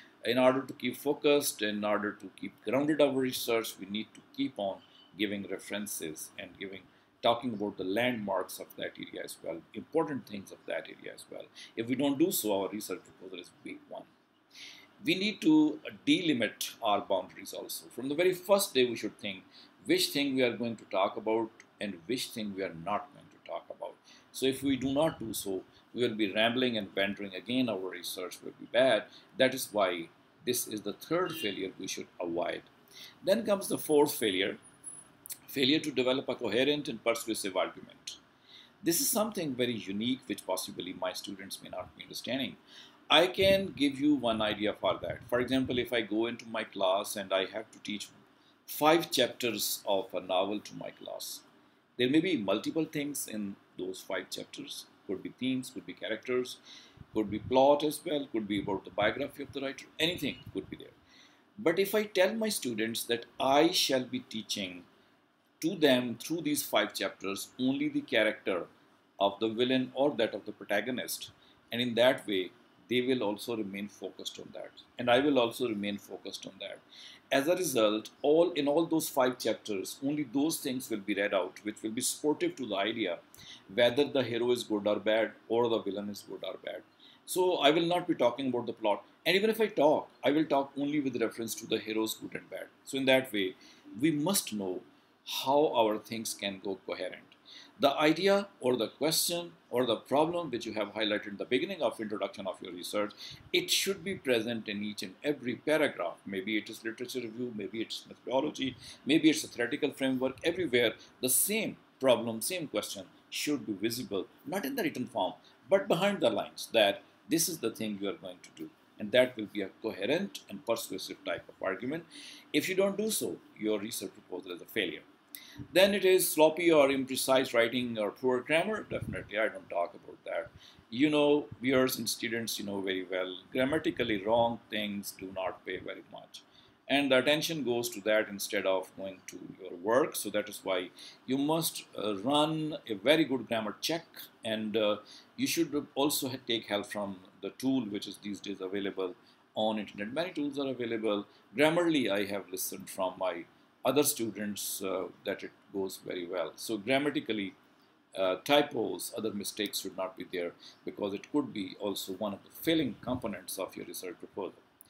in order to keep focused, in order to keep grounded our research, we need to keep on giving references and giving talking about the landmarks of that area as well, important things of that area as well. If we don't do so, our research proposal is weak one. We need to delimit our boundaries also. From the very first day, we should think which thing we are going to talk about and which thing we are not going to talk about. So if we do not do so, we will be rambling and wandering again. Our research will be bad. That is why this is the third failure we should avoid. Then comes the fourth failure failure to develop a coherent and persuasive argument. This is something very unique which possibly my students may not be understanding. I can give you one idea for that. For example, if I go into my class and I have to teach five chapters of a novel to my class, there may be multiple things in those five chapters. Could be themes, could be characters, could be plot as well, could be about the biography of the writer, anything could be there. But if I tell my students that I shall be teaching to them through these five chapters only the character of the villain or that of the protagonist, and in that way they will also remain focused on that and i will also remain focused on that as a result all in all those five chapters only those things will be read out which will be supportive to the idea whether the hero is good or bad or the villain is good or bad so I will not be talking about the plot. And even if I talk, I will talk only with reference to the hero's good and bad. So in that way, we must know how our things can go coherent. The idea or the question or the problem which you have highlighted in the beginning of introduction of your research, it should be present in each and every paragraph. Maybe it is literature review, maybe it's methodology, maybe it's a theoretical framework. Everywhere, the same problem, same question should be visible, not in the written form, but behind the lines that this is the thing you are going to do. And that will be a coherent and persuasive type of argument. If you don't do so, your research proposal is a failure. Then it is sloppy or imprecise writing or poor grammar. Definitely, I don't talk about that. You know, viewers and students, you know very well, grammatically wrong things do not pay very much. And the attention goes to that instead of going to your work. So that is why you must uh, run a very good grammar check. And uh, you should also take help from the tool which is these days available on internet. Many tools are available. Grammarly i have listened from my other students uh, that it goes very well so grammatically uh, typos other mistakes should not be there because it could be also one of the failing components of your research proposal